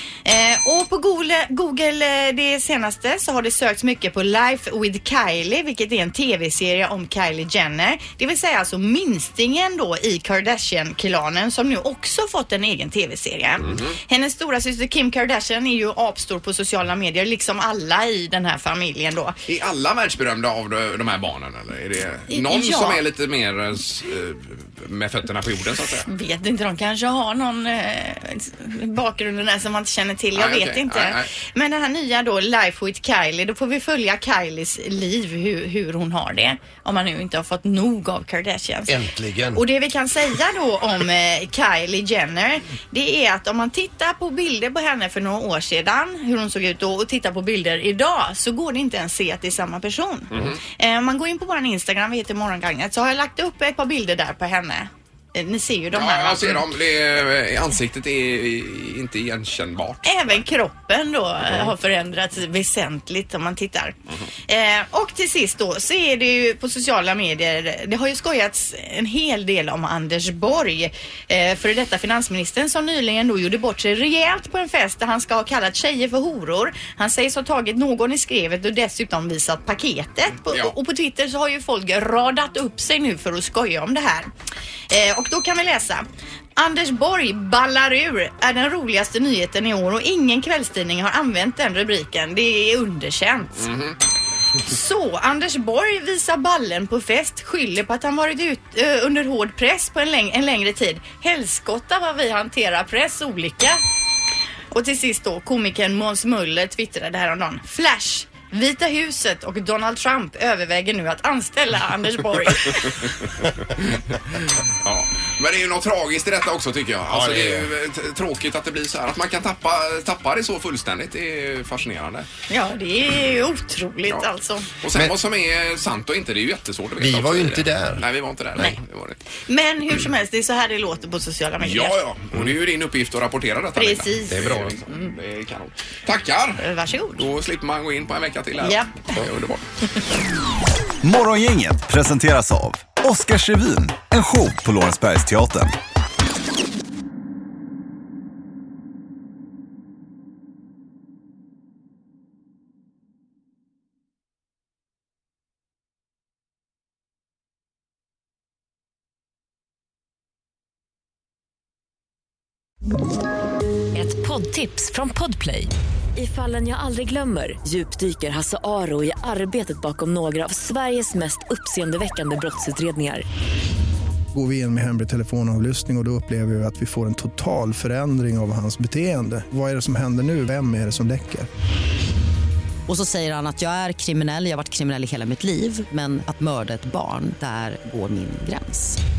Eh, och på Google, Google eh, det senaste så har det sökts mycket på Life with Kylie, vilket är en tv-serie om Kylie Jenner. Det vill säga alltså minstingen då i Kardashian-klanen som nu också fått en egen tv-serie. Mhm. Hennes stora syster Kim Kardashian är ju apstor på sociala medier, liksom alla i den här familjen då. Är alla världsberömda av de de här barnen eller? Är det I- någon ja. som är lite mer eh, s- eh, med fötterna på jorden så att säga? Vet inte, de kanske har någon eh, bakgrund där som man inte känner till. Jag Nej, vet okej. inte. Nej, nej. Men den här nya då, Life with Kylie, då får vi följa Kylies liv, hur, hur hon har det. Om man nu inte har fått nog av Kardashians. Äntligen. Och det vi kan säga då om eh, Kylie Jenner, det är att om man tittar på bilder på henne för några år sedan, hur hon såg ut då och tittar på bilder idag så går det inte ens se att det är samma person. Mhm. Eh, om man går in på vår Instagram, vi heter Morgongagnet, så har jag lagt upp ett par bilder där på henne. Eh, ni ser ju de här. alltså. Ja, jag ser dem. Det är, eh, ansiktet är eh, inte igenkännbart. Även kroppen då eh, har förändrats väsentligt om man tittar. Eh, och till sist då så är det ju på sociala medier, det har ju skojats en hel del om Anders Borg, eh, före detta finansministern som nyligen då gjorde bort sig rejält på en fest där han ska ha kallat tjejer för horor. Han sägs ha tagit någon i skrevet och dessutom visat paketet. På, Ja. Och på Twitter så har ju folk radat upp sig nu för att skoja om det här. Eh, och då kan vi läsa. Anders Borg ballar ur är den roligaste nyheten i år och ingen kvällstidning har använt den rubriken. Det är underkänt. Så Anders Borg visar ballen på fest, skyller på att han varit ut, eh, under hård press på en, läng- en längre tid. Helskotta vad vi hanterar press olika. Och till sist då komikern Måns Möller twittrade häromdagen. Flash! Vita huset och Donald Trump överväger nu att anställa Anders Borg. Ja. Men det är ju något tragiskt i detta också tycker jag. Alltså, det är ju eh, t- tråkigt att det blir så här. Att man kan tappa, tappa det så fullständigt det är fascinerande. Ja, det är ju otroligt alltså. Och sen vad som är sant och inte, det är ju jättesvårt att veta. Vi var också ju i inte det. där. Nej, vi var inte där. Nej. Det var det. Men hur som helst, det är så här det låter på sociala medier. Ja, ja. Och det är ju din uppgift att rapportera detta. Linda. Precis. Det är bra. liksom. Det är kanon. Tackar! Eh, Varsågod. Då slipper man gå in på en vecka till här. Ja. Det är underbart. Morgongänget presenteras av Oscarsrevyn, en show på Lorensbergsteatern. Ett poddtips från Podplay. I fallen jag aldrig glömmer djupdyker Hasse Aro i arbetet bakom några av Sveriges mest uppseendeväckande brottsutredningar. Går vi in med hemlig telefonavlyssning och, och då upplever vi att vi får en total förändring av hans beteende. Vad är det som händer nu? Vem är det som läcker? Och så säger han att jag är kriminell, jag har varit kriminell i hela mitt liv men att mörda ett barn, där går min gräns.